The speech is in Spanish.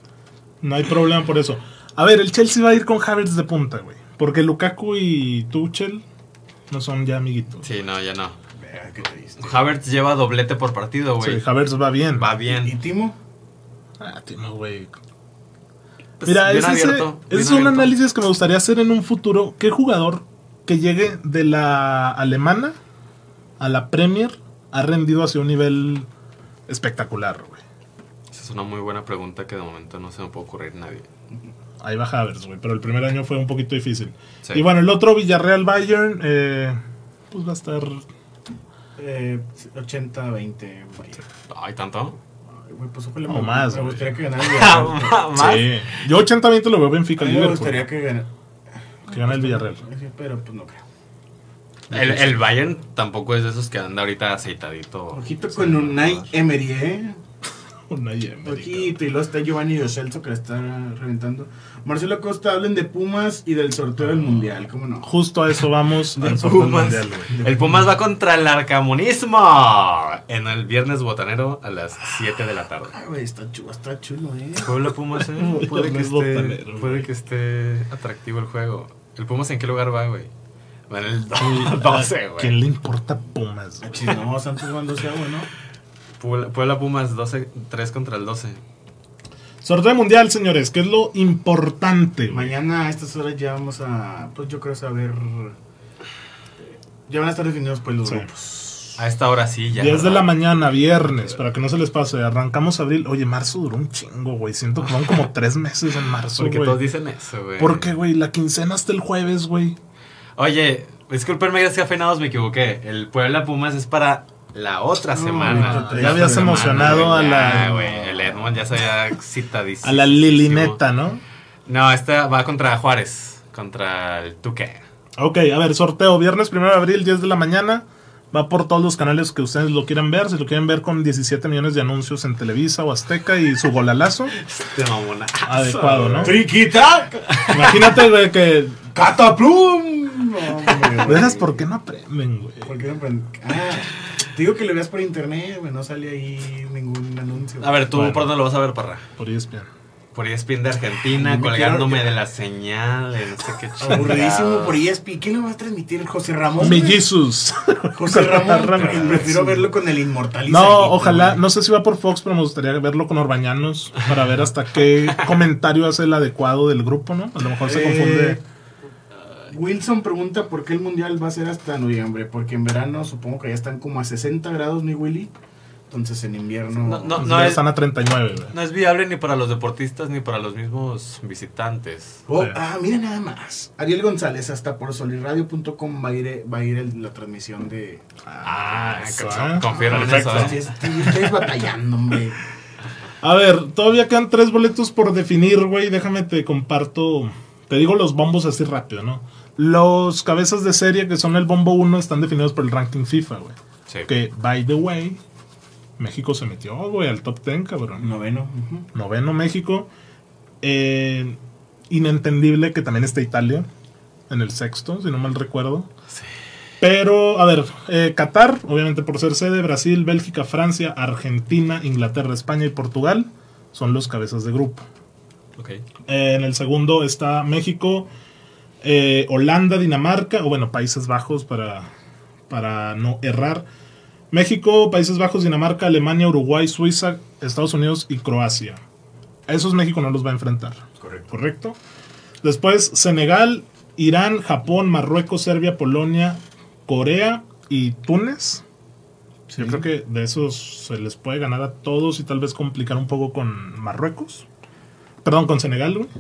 No hay problema por eso. A ver, el Chelsea va a ir con Havertz de punta, güey. Porque Lukaku y Tuchel no son ya amiguitos. Sí, no, ya no. Vea, qué triste. Havertz lleva doblete por partido, güey. Sí, Havertz va bien. Va ¿Y bien. Timo? Ah, Timo, güey. Pues, Mira, bien ese, ese- abierto, ese bien es un abierto. análisis que me gustaría hacer en un futuro. ¿Qué jugador que llegue de la alemana a la Premier ha rendido hacia un nivel espectacular, güey? Esa es una muy buena pregunta que de momento no se me puede ocurrir nadie. Ahí va Havertz, güey, pero el primer año fue un poquito difícil. Sí. Y bueno, el otro Villarreal-Bayern, eh, pues va a estar... Eh, 80-20. vaya. Ay, tanto. Ay, güey, pues ojalá O me, más, me güey. gustaría que ganara el Villarreal. Más. Sí. Yo 80-20 lo veo Benfica A mí me Liverpool, gustaría que ganara. que gana el Villarreal. Sí, Pero pues no creo. El, el Bayern tampoco es de esos que anda ahorita aceitadito. Ojito con Unai Emery, ¿eh? Una y América. Ojito, y luego está Giovanni Dos Celso que la está reventando. Marcelo Costa, hablen de Pumas y del sorteo del Mundial, ¿cómo no? Justo a eso vamos. al sorteo del Pumas. Mundial, güey. El Pumas va contra el arcamonismo en el viernes botanero a las 7 de la tarde. Ay, güey, está chulo, está chulo, ¿eh? Puebla Pumas, eh, puede, que Viernes esté, botanero, puede güey. que esté atractivo el juego. ¿El Pumas en qué lugar va, güey? Va en el Sí, 12, ¿A ¿Quién güey. le importa Pumas, güey? Si no, Santos cuando sea bueno. Puebla, Puebla Pumas 12, 3 contra el 12. Sorteo mundial, señores, que es lo importante. güey. Mañana a estas horas ya vamos a. Pues yo creo saber. Ya van a estar definidos pues los Sí. grupos. A esta hora sí, ya. 10 de la mañana, viernes, para que no se les pase. Arrancamos abril. Oye, marzo duró un chingo, güey. Siento que fueron como tres meses en marzo, Porque todos güey. dicen eso, güey. Porque, güey, la quincena hasta el jueves, güey. Oye, discúlpenme, descafeinados, me equivoqué. El Puebla Pumas es para la otra No, semana. no, La ya otra habías semana, emocionado güey, a la- ya, güey, el Edmond ya se había excitadísimo. A la Lilineta, ¿no? No, esta va contra Juárez. Contra el Tuque. Ok, a ver, sorteo. Viernes 1 de abril, 10 de la mañana. Va por todos los canales que ustedes lo quieran ver. Si lo quieren ver con 17 millones de anuncios en Televisa o Azteca y su golalazo, Este mamona. adecuado, ¿no? ¡Triquita! Imagínate, güey, que. ¡Cataplum! No, hombre, ¿Verás güey. por qué no aprenden, güey? ¿Por qué no aprend- Ah, te digo que lo veas por internet, güey. No sale ahí ningún anuncio. A ver, tú Bueno. por dónde lo vas a ver, Parra. Por E ESPN. Por E ESPN de Argentina, Me colgándome quiero- de la señal, de no sé qué chingados. Aburridísimo por E ESPN. ¿Quién lo va a transmitir? ¿El José Ramón? güey? Mellizus. José Ramón. Ramón. Prefiero verlo con el inmortalizado. No, ojalá, no sé si va por Fox, pero me gustaría verlo con Orbañanos para ver hasta qué comentario hace el adecuado del grupo, ¿no? A lo mejor se Eh, confunde. Wilson pregunta por qué el mundial va a ser hasta noviembre. Porque en verano supongo que ya están como a 60 grados, mi Willy. Entonces en invierno. No, no, pues no ya es, están a 39, güey. no es viable ni para los deportistas ni para los mismos visitantes. Oh, Sí. ah, mira nada más. Ariel González, hasta por solirradio.com va a ir, va a ir el- la transmisión de. Ah, Ah, eso, con- ¿eh? confirman Perfecto. eso, ¿eh? Ustedes ustedes batallando, hombre. A ver, todavía quedan tres boletos por definir, güey. Déjame te comparto. Te digo los bombos así rápido, ¿no? Los cabezas de serie que son el bombo 1 están definidos por el ranking FIFA, güey. Sí. Que, by the way, México se metió, güey, al top 10, cabrón. Noveno. noveno México. Eh, inentendible que también está Italia en el sexto, si no mal recuerdo. Sí. Pero, a ver, eh, Qatar, obviamente por ser sede, Brasil, Bélgica, Francia, Argentina, Inglaterra, España y Portugal son los cabezas de grupo. Ok. Eh, en el segundo está México, eh, Holanda, Dinamarca, o bueno, Países Bajos para, para no errar. México, Países Bajos, Dinamarca, Alemania, Uruguay, Suiza, Estados Unidos y Croacia. A esos México no los va a enfrentar, Correcto. ¿correcto? Después Senegal, Irán, Japón, Marruecos, Serbia, Polonia, Corea y Túnez. Yo creo que de esos se les puede ganar a todos y tal vez complicar un poco con Marruecos. Perdón, con Senegal, güey.